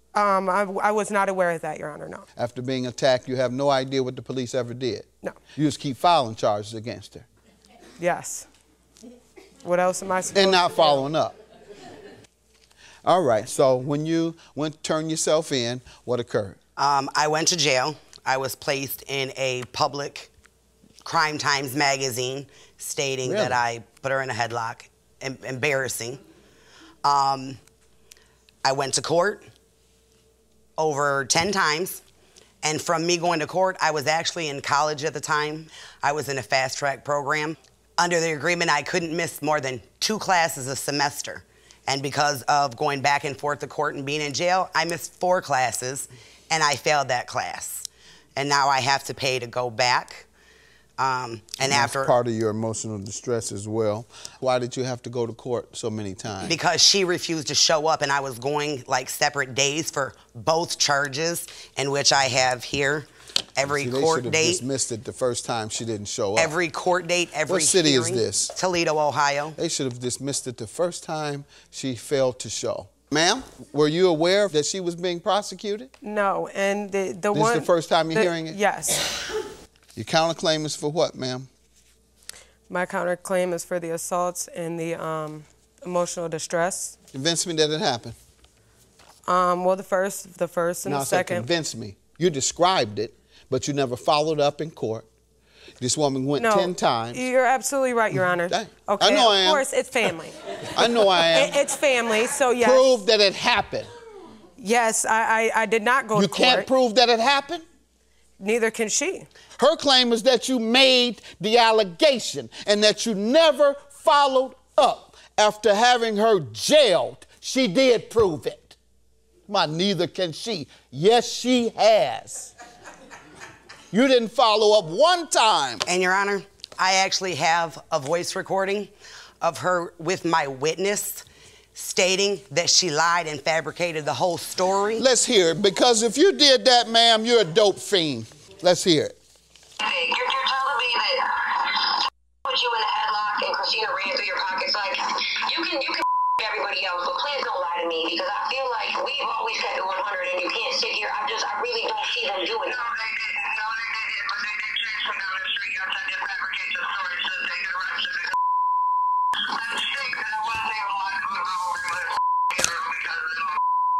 Um, I, I was not aware of that, Your Honor, no. After being attacked, you have no idea what the police ever did. No. You just keep filing charges against her Yes. What else am I supposed and not to do? following up. All right. So when you went to turn yourself in, what occurred? Um, I went to jail. I was placed in a public Crime Times magazine stating Really? that I put her in a headlock. Em- embarrassing. Um, I went to court over 10 times. And from me going to court, I was actually in college at the time. I was in a fast track program. Under the agreement, I couldn't miss more than two classes a semester. And because of going back and forth to court and being in jail, I missed four classes and I failed that class. And now I have to pay to go back. Um, and That's after part of your emotional distress as well. Why did you have to go to court so many times? because she refused to show up and I was going like separate days for both charges in which I have here every See, they should court have date. dismissed it the first time she didn't show up. Every court date, every What city is this? Toledo, Ohio. They should have dismissed it the first time she failed to show. Ma'am, were you aware that she was being prosecuted? No, and the, the This is one. the first time you're the- hearing it? Yes. Your counterclaim is for what, ma'am? My counterclaim is for the assaults and the um, Emotional distress. Convince me that it happened. Um, well, the first, the first and the I said second. convince me. You described it, but you never followed up in court. This woman went no, ten times. You're absolutely right, Your Honor. Dang. Okay, I know of I am. course, it's family. I know I am. It- it's family, so yes. Prove that it happened. Yes, I, I, I did not go You to court. You can't prove that it happened. Neither can she. Her claim is that you made the allegation and that you never followed up after having her jailed. She did prove it. My neither can she. Yes, she has. You didn't follow up one time. And Your Honor, I actually have a voice recording of her with my witness stating that she lied and fabricated the whole story. Let's hear it because if you did that, ma'am, you're a dope fiend. Let's hear it. Hey, you're, you're telling me that put you in a headlock and Christina ran through your pockets. Like you can you can everybody else, but please don't lie to me because I feel like we've always kept it 100 and you can't sit here. I just I really don't see them doing it.